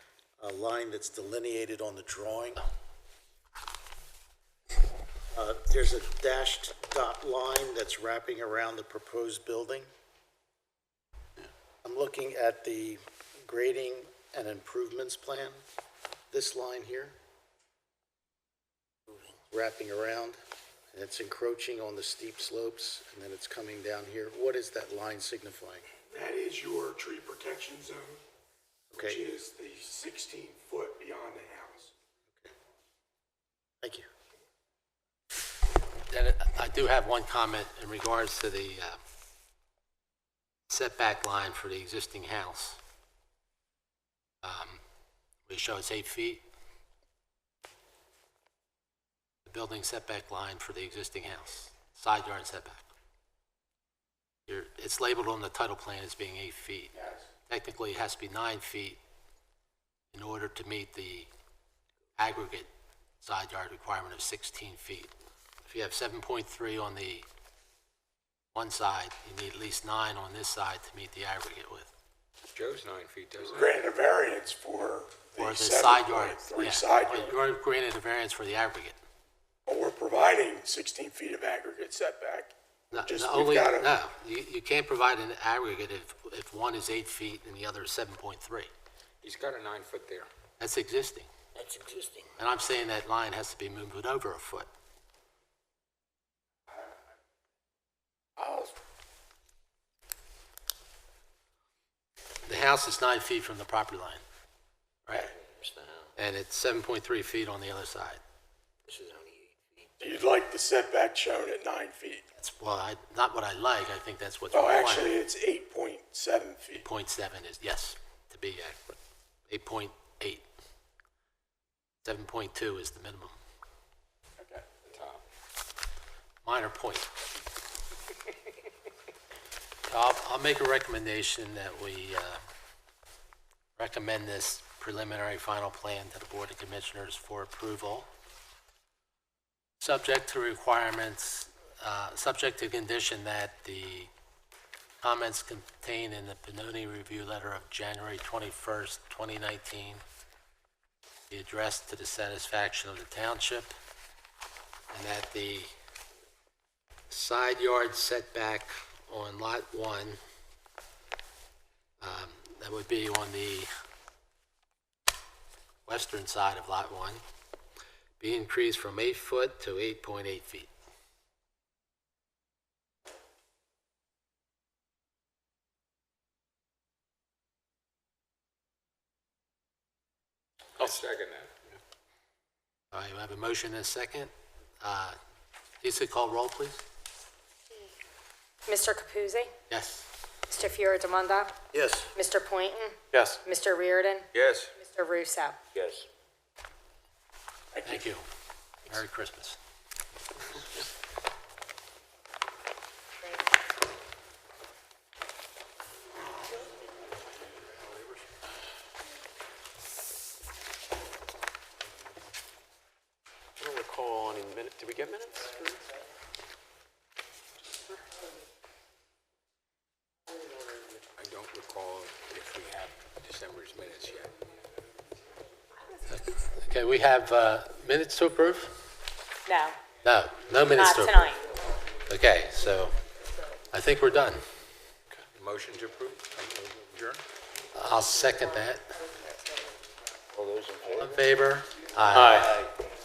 a line that's delineated on the drawing. Uh, There's a dashed dot line that's wrapping around the proposed building. I'm looking at the grading and improvements plan, this line here, wrapping around, and it's encroaching on the steep slopes, and then it's coming down here. What is that line signifying? That is your tree protection zone, which Okay, is the sixteen foot beyond the house. thank you. Then I do have one comment in regards to the uh, setback line for the existing house. Um, We show it's eight feet. The building setback line for the existing house, side yard setback. You're- It's labeled on the title plan as being eight feet. Technically, it has to be nine feet in order to meet the aggregate side yard requirement of 16 feet. If you have 7.3 on the one side, you need at least nine on this side to meet the aggregate with. Joe's nine feet, doesn't he? Grant a variance for Or the the side seven yard. point three yeah. side But yard. You're granted a variance for the aggregate. But we're providing sixteen feet of aggregate setback. No, Just- no, we've only, gotta- no, you, you can't provide an aggregate if, if one is eight feet and the other is 7.3. He's got a nine foot there. That's existing. That's existing. And I'm saying that line has to be moved over a foot. I'll- The house is nine feet from the property line, right? It's the house. And it's 7.3 feet on the other side. This is only eight feet. You'd like the setback shown at nine feet. That's, well, I, not what I like, I think that's what's Oh, required. actually, it's eight point seven feet. Point seven is, yes, to be accurate. Eight point eight. Seven point two is the minimum, Okay. The top. minor point. I'll, I'll make a recommendation that we, uh, recommend this preliminary final plan to the Board of Commissioners for approval. Subject to requirements, uh, subject to condition that the comments contained in the Pinoni Review Letter of January 21st, 2019 be addressed to the satisfaction of the township, and that the side yard setback on Lot 1, um, that would be on the western side of Lot 1, be increased from 8 foot to 8.8 feet. I'll second that. All right, we have a motion and a second. Uh, Lisa, call roll, please. Mr. Capuzzi, Yes. Mr. Fioradamanda, Yes. Mr. Pointon, Yes. Mr. Reardon, Yes. Mr. Russo. Yes. Thank you. Merry Christmas. I don't recall any minute, did we get minutes? for this? I don't recall if we have December's minutes yet. Okay, we have uh, minutes to approve? No, No, no minutes not to approve. tonight. Okay, so I think we're done. Motion to approve, adjourn? I'll second that. All those in favor? All in favor? Aye.